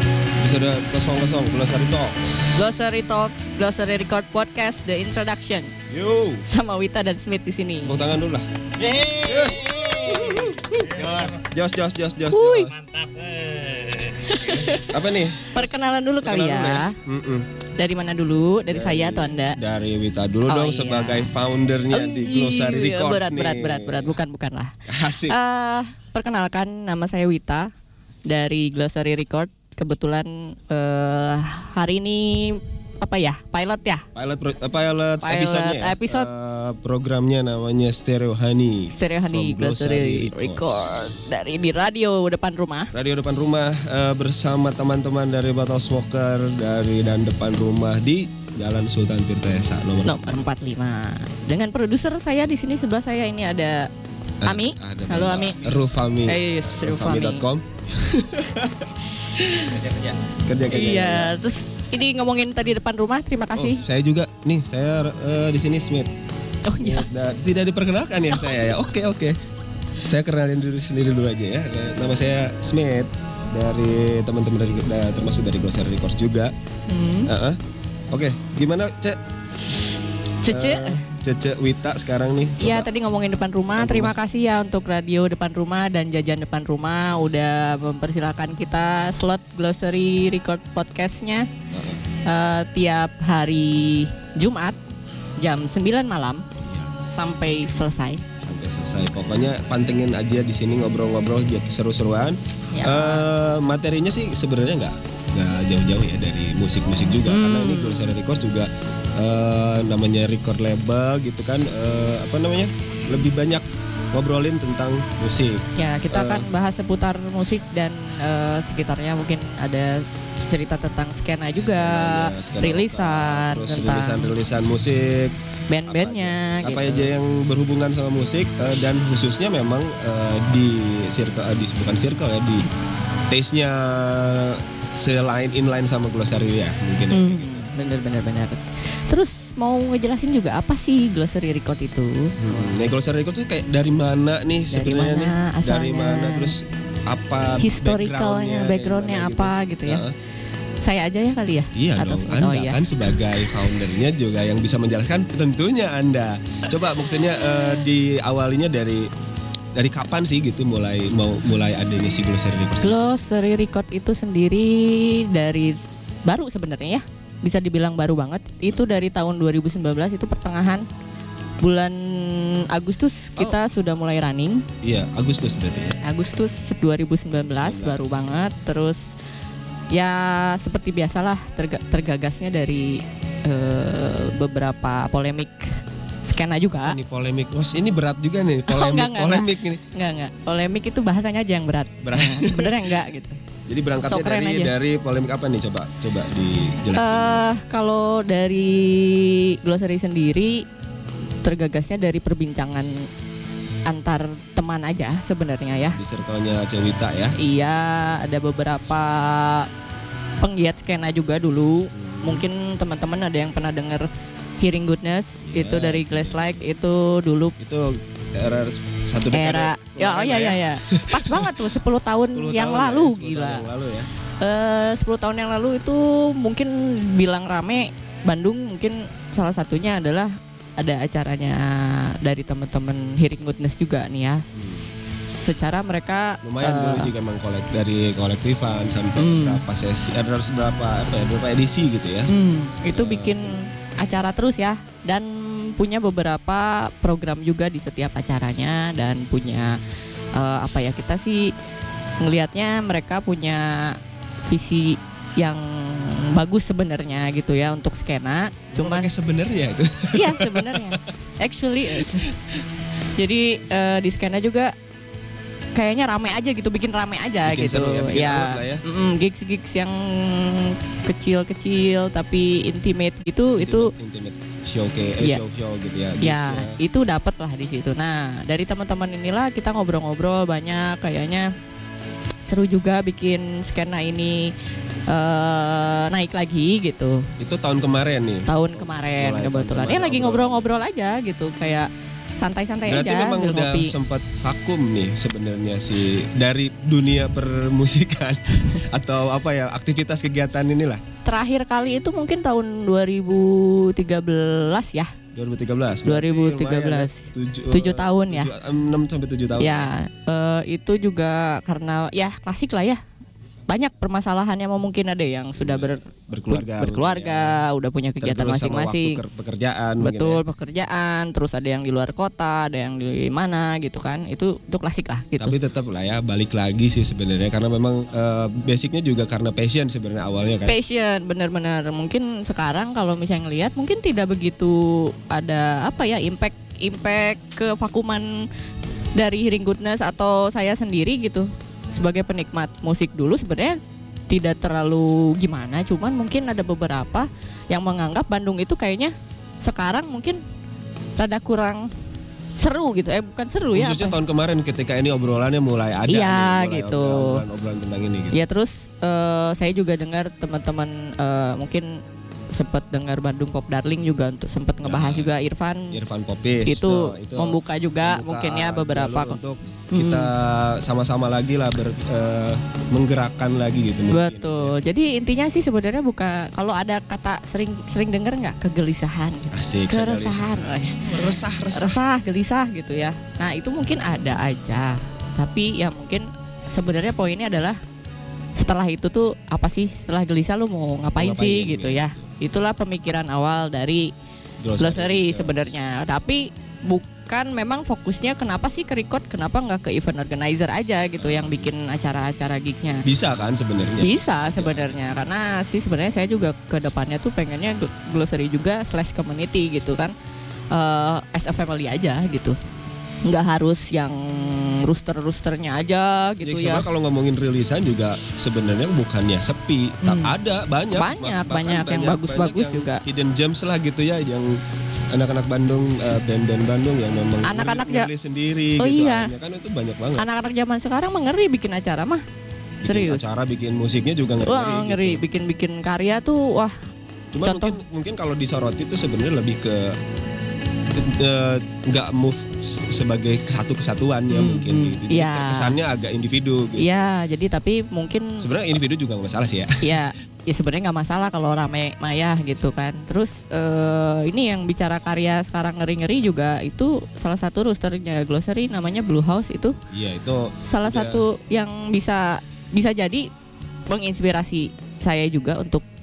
Episode 00 Glossary Talks. Glossary Talks, Glossary Record Podcast, The Introduction Yo, sama Wita dan Smith di sini. tepuk tangan dulu lah. Yeay. Jos. Jos, jos, jos, jos, Wuih. jos. Mantap. Eh. Apa nih? Perkenalan dulu kali Kenal dulu ya. Mm-mm. Dari mana dulu? Dari saya atau Anda? Dari Wita dulu Oh, dong iya. sebagai foundernya di Anjir, Glossary Records berat, nih. berat, berat, berat, bukan, bukan lah. Asik. Eh, perkenalkan nama saya Wita dari Glossary Record. Kebetulan eh, hari ini apa ya? Pilot ya? Pilot, pro- eh, pilot, Pilot episode-nya ya? episode. Eh, programnya namanya Stereo Honey. Stereo Honey From Glossary Records. Record dari di radio depan rumah. Radio depan rumah eh, bersama teman-teman dari Battle Smoker dari dan depan rumah di Jalan Sultan Tirta Esa nomor nomor 45. Dengan produser saya di sini sebelah saya ini ada Eh, Ami. ada Halo Bang Ami. Rufami. Eh, yes, Rufami. Rufami.com. Kerja-kerja. Kerja kerja. Iya, terus ini ngomongin tadi depan rumah, terima Oh, kasih. saya juga nih, saya eh, di sini Smith. Oh, iya. Da- tidak diperkenalkan ya saya ya. Oke, oke. Saya kenalin diri sendiri dulu aja ya. Da- Nama saya Smith dari teman-teman dari da- termasuk dari Glossary Records juga. Hmm. Heeh. Oke, gimana Cek? Cece. Eh, Cece Wita sekarang nih. Iya Coba. tadi ngomongin depan rumah. Depan Terima kasih ya untuk radio depan rumah dan jajan depan rumah udah mempersilahkan kita slot glossary record podcastnya Heeh. eh, tiap hari Jumat jam 9 malam sampai selesai. Ya, sampai selesai. Pokoknya pantengin aja di sini ngobrol-ngobrol biar seru-seruan. Ya. Eh, materinya sih sebenarnya nggak nggak jauh-jauh ya dari musik-musik juga Hmm. karena ini Glossary Records juga eh, namanya record label gitu kan eh, apa namanya lebih banyak ngobrolin tentang musik. Ya, Eh. kita akan bahas seputar musik dan eh, sekitarnya mungkin ada cerita tentang skena juga, Skenanya, skena Eh, rilisan lokal, Ya, terus tentang rilisan-rilisan musik band-bandnya apa gitu. aja yang berhubungan sama musik eh, dan khususnya memang eh, di circle eh, di bukan circle ya di taste nya selain inline sama glossary ya mungkin ya. Hmm, bener bener bener. Terus mau ngejelasin juga apa sih glossary record itu? Hmm, Nah, glossary record tuh kayak dari mana nih mana sebenarnya nih? Dari asalnya? mana terus apa Historicalnya, background-nya, backgroundnya dari apa mana gitu ya? Nah, Saya aja ya kali ya? Iya Atau se- dong, Anda oh iya. kan sebagai foundernya juga yang bisa menjelaskan tentunya Anda. Coba maksudnya eh, di awalnya dari dari kapan sih gitu mulai mau mulai adanya si Glossary Records? Glossary record itu sendiri dari baru sebenarnya ya. Bisa dibilang baru banget. Itu dari tahun 2019 itu pertengahan bulan Agustus kita sudah mulai running. Iya, Agustus berarti. ya. Agustus 2019 baru banget. Terus ya seperti biasalah terga- tergagasnya dari eh, beberapa polemik skena juga. Ini polemik. Wah, ini berat juga nih, polemik. Oh, enggak, enggak, polemik ini. Enggak enggak. Polemik itu bahasanya aja yang berat. Berat. Nah, sebenarnya enggak gitu. Jadi berangkatnya So keren dari aja. dari polemik apa nih coba coba dijelasin. eh kalau dari glossary sendiri tergagasnya dari perbincangan antar teman aja sebenarnya ya. di circle-nya Cewita ya. Iya, ada beberapa penggiat skena juga dulu. Hmm. Mungkin teman-teman ada yang pernah dengar Hearing Goodness Iya. itu dari Glasslight itu dulu Itu era satu dekade. era ya oh kemarin iya lah iya iya. Pas banget tuh 10 tahun 10 yang tahun ya, lalu 10 tahun gila. yang lalu ya. Eh, 10 tahun yang lalu itu mungkin bilang rame Bandung mungkin salah satunya adalah ada acaranya dari teman-teman Hearing Goodness juga nih ya. Secara mereka Hmm. lumayan eh, dulu juga emang kolek dari kolektifan sampai Hmm. berapa sesi ada harus berapa apa ya berapa edisi gitu ya Hmm, itu bikin acara terus ya dan punya beberapa program juga di setiap acaranya dan punya eh, apa ya kita sih ngelihatnya mereka punya visi yang bagus sebenarnya gitu ya untuk skena cuma cuman kayak sebenarnya itu iya sebenarnya actually is. jadi eh, di skena juga kayaknya rame aja gitu bikin rame aja Bikin gitu seru ya, bikin alot lah ya. mm, gigs-gigs yang kecil-kecil tapi intimate gitu itu intimate show kayak eh, Iya. show show gitu ya ya gigs itu dapat lah di situ nah dari teman-teman inilah kita ngobrol-ngobrol banyak kayaknya seru juga bikin skena ini eh, naik lagi gitu itu tahun kemarin nih tahun kemarin Mulai tahun kebetulan. kemarin Eh lagi ngobrol. ngobrol-ngobrol aja gitu kayak santai-santai Berarti aja memang ambil udah kopi. sempat vakum nih sebenarnya sih dari dunia permusikan atau apa ya aktivitas kegiatan inilah Terakhir kali itu mungkin tahun 2013 ya. 2013. ya. 2013. 7 tahun ya. 6 sampai 7 tahun. Ya, eh, itu juga karena ya klasik lah ya. Banyak permasalahannya mau mungkin ada yang sudah ber- Berkeluarga. berkeluarga, udah punya mungkin ya. kegiatan Tergerus sama waktu masing-masing. ker- pekerjaan mungkin ya. Betul, pekerjaan, terus ada yang di luar kota, ada yang di mana gitu kan. Itu itu klasik lah gitu. Tapi tetap lah ya balik lagi sih sebenarnya karena memang eh, basicnya juga karena passion sebenarnya awalnya kan. Passion, bener-bener. Mungkin sekarang kalau misalnya ngelihat, mungkin tidak begitu ada apa ya impact impact ke vakuman dari hearing goodness atau saya sendiri gitu sebagai penikmat musik dulu sebenarnya tidak terlalu gimana cuman mungkin ada beberapa yang menganggap Bandung itu kayaknya sekarang mungkin rada kurang seru gitu eh bukan seru ya apa Khususnya tahun kemarin ketika ini obrolannya mulai ada. Iya, nih, mulai gitu. Obrolan, obrolan tentang ini gitu. Ya terus eh, saya juga dengar teman-teman eh, mungkin sempat dengar Bandung Pop Darling juga untuk sempat ngebahas Ya. juga Irfan Irfan Popis. itu, Nah, membuka juga membuka mungkin ya jalur beberapa Hmm. untuk kita sama-sama lagi lah ber, eh, menggerakkan lagi gitu mungkin. betul. Jadi intinya sih sebenarnya bukan kalau ada kata sering sering dengar nggak kegelisahan, Asik sekali. keresahan, Resah, resah. resah, gelisah gitu ya. Nah itu mungkin ada aja, tapi ya mungkin sebenarnya poinnya adalah setelah itu tuh apa sih setelah gelisah lu mau ngapain, Ngapain, sih gitu gitu. ya. Itulah pemikiran awal dari glossary gitu. sebenarnya tapi bukan memang fokusnya kenapa sih ke record kenapa nggak ke event organizer aja gitu yang bikin acara-acara gignya Bisa kan sebenarnya. bisa sebenarnya karena sih sebenarnya saya juga ke depannya tuh pengennya gl- glossary juga slash community gitu kan Eh as a family aja gitu nggak harus yang rooster roosternya aja gitu Jadi ya sebenarnya Iya, kalau ngomongin rilisan juga sebenarnya bukannya sepi, tapi Hmm. ada banyak Banyak, Bahkan banyak yang bagus-bagus yang juga. Hidden gems lah gitu ya yang anak-anak Bandung eh, band-band Bandung yang memang Anak-anak ngeri- ya- ngerilis sendiri Oh gitu iya. akhirnya kan itu banyak banget. anak-anak zaman sekarang mengeri bikin acara mah Bikin serius Acara bikin musiknya juga ngeri. gitu. wah ngeri bikin-bikin karya tuh wah Cuma Contoh. mungkin mungkin kalau disoroti itu sebenarnya lebih ke eh, nggak move se- sebagai satu kesatuan ya Hmm, mungkin hmm. gitu. Jadi Iya. terkesannya agak individu gitu. Iya, jadi tapi mungkin Sebenarnya individu juga nggak masalah sih ya. ya ya sebenarnya nggak masalah kalau rame maya gitu kan. Terus eh, ini yang bicara karya sekarang ngeri-ngeri juga itu salah satu roosternya Glossary namanya Blue House itu Iya itu salah Iya. satu yang bisa bisa jadi menginspirasi saya juga untuk